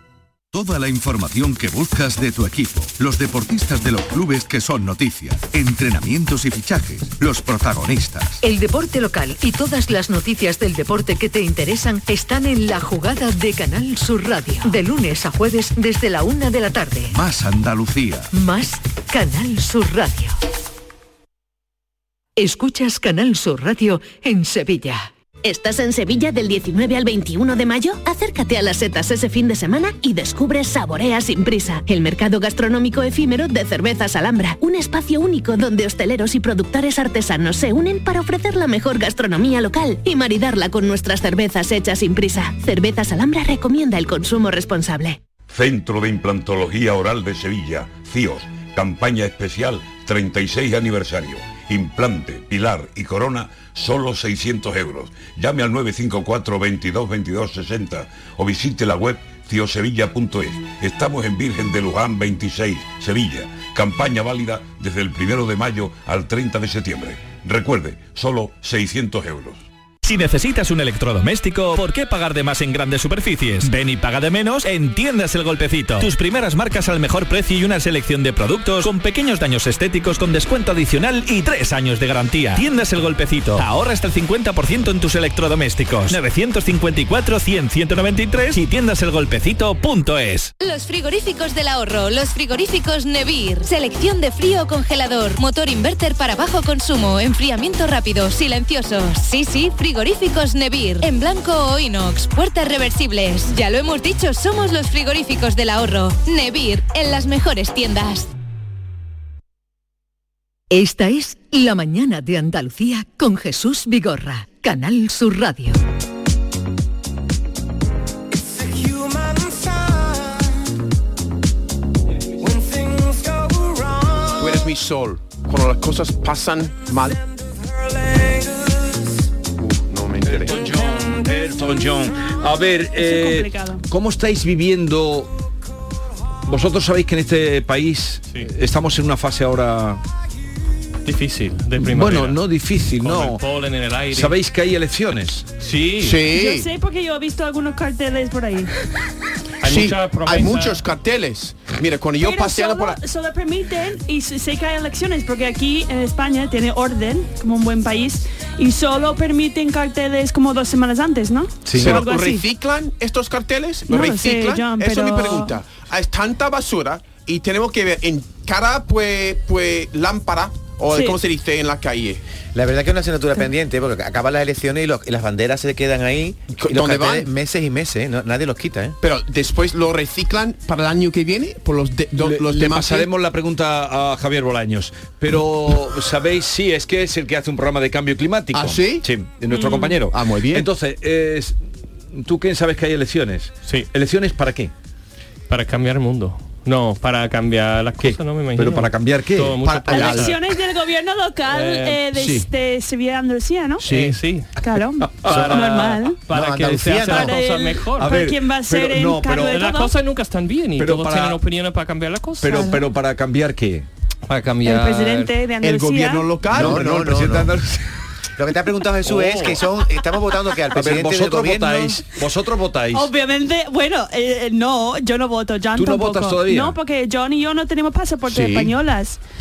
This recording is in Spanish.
Toda la información que buscas de tu equipo, los deportistas de los clubes que son noticias, entrenamientos y fichajes, los protagonistas. El deporte local y todas las noticias del deporte que te interesan están en la jugada de Canal Sur Radio. De lunes a jueves desde la una de la tarde. Más Andalucía. Más Canal Sur Radio. Escuchas Canal Sur Radio en Sevilla. ¿Estás en Sevilla del 19 al 21 de mayo? Acércate a las setas ese fin de semana y descubre Saborea sin prisa, el mercado gastronómico efímero de cervezas Alhambra, un espacio único donde hosteleros y productores artesanos se unen para ofrecer la mejor gastronomía local y maridarla con nuestras cervezas hechas sin prisa. Cervezas Alhambra recomienda el consumo responsable. Centro de Implantología Oral de Sevilla, CIOS, campaña especial 36 aniversario. Implante, pilar y corona, solo 600 euros. Llame al 954 22 22 60 o visite la web ciosevilla.es. Estamos en Virgen de Luján 26, Sevilla. Campaña válida desde el 1 de mayo al 30 de septiembre. Recuerde, solo 600 euros. Si necesitas un electrodoméstico, ¿por qué pagar de más en grandes superficies? Ven y paga de menos en Tiendas El Golpecito. Tus primeras marcas al mejor precio y una selección de productos con pequeños daños estéticos con descuento adicional y tres años de garantía. Tiendas El Golpecito. Ahorra hasta el 50% en tus electrodomésticos. 954-100-193 y tiendaselgolpecito.es. Los frigoríficos del ahorro, los frigoríficos Nevir. Selección de frío o congelador, motor inverter para bajo consumo, enfriamiento rápido, silencioso. Sí, sí, Frigoríficos Nevir, en blanco o inox, puertas reversibles. Ya lo hemos dicho, somos los frigoríficos del ahorro. Nevir, en las mejores tiendas. Esta es La mañana de Andalucía con Jesús Vigorra, Canal Sur Radio. Tú eres mi sol. Cuando las cosas pasan mal, Elton John, Elton John. A ver, eh, ¿cómo estáis viviendo? Vosotros sabéis que en este país Sí. estamos en una fase ahora... Difícil, de primavera. Bueno, no difícil, Con no. el polen en el aire. Sabéis que hay elecciones. Sí. Yo sé porque yo he visto algunos carteles por ahí. Sí, hay muchos carteles. Mira, cuando yo Pero paseando solo, por la... solo permiten y se se caen elecciones porque aquí en España tiene orden como un buen país y solo permiten carteles como dos semanas antes, ¿no? O pero algo así. ¿reciclan estos carteles? No lo sé, ¿Reciclan? John, Eso es mi pero- pregunta. Hay tanta basura y tenemos que ver en cada pues, pues lámpara o Sí. cómo se dice en la calle. La verdad que es una asignatura pendiente, porque acaban las elecciones y, los- y las banderas se quedan ahí. Y los ¿Dónde carteles meses y meses, no- nadie los quita, ¿eh? Pero después lo reciclan para el año que viene por los, de- do- Le- los le demás. pasaremos la pregunta a Javier Bolaños. Pero sabéis, sí, es que es el que hace un programa de cambio climático. ¿Ah, sí? es nuestro Mm. compañero. Ah, muy bien. Entonces, es- ¿tú quién sabes que hay elecciones? Sí. ¿Elecciones para qué? Para cambiar el mundo. No, para cambiar las cosas, no me imagino. ¿Pero para cambiar qué? Todo, muchas Para- cosas. Elecciones del gobierno local Eh, eh, de, sí. de Sevilla Andalucía, ¿no? Eh. Sí, sí. Ah. Claro, Para- normal. Para No, que se Andalucía hagan las cosas no. Para el- mejor. para A ver, quién va a ser pero- el no, cargo pero- de las todo. cosas nunca están bien y Pero todos para- tienen opiniones para cambiar las cosas. Pero, pero para cambiar qué? Para cambiar El presidente de Andalucía. No, no, no, el presidente de Andalucía. Lo que te ha preguntado Jesús es que son, estamos votando que al A ver, presidente del vosotros gobierno... votáis, vosotros votáis. Obviamente, bueno, eh, eh, no, yo no voto, John ¿Tú no tampoco. votas todavía? No, porque John y yo no tenemos pasaporte Sí. españolas.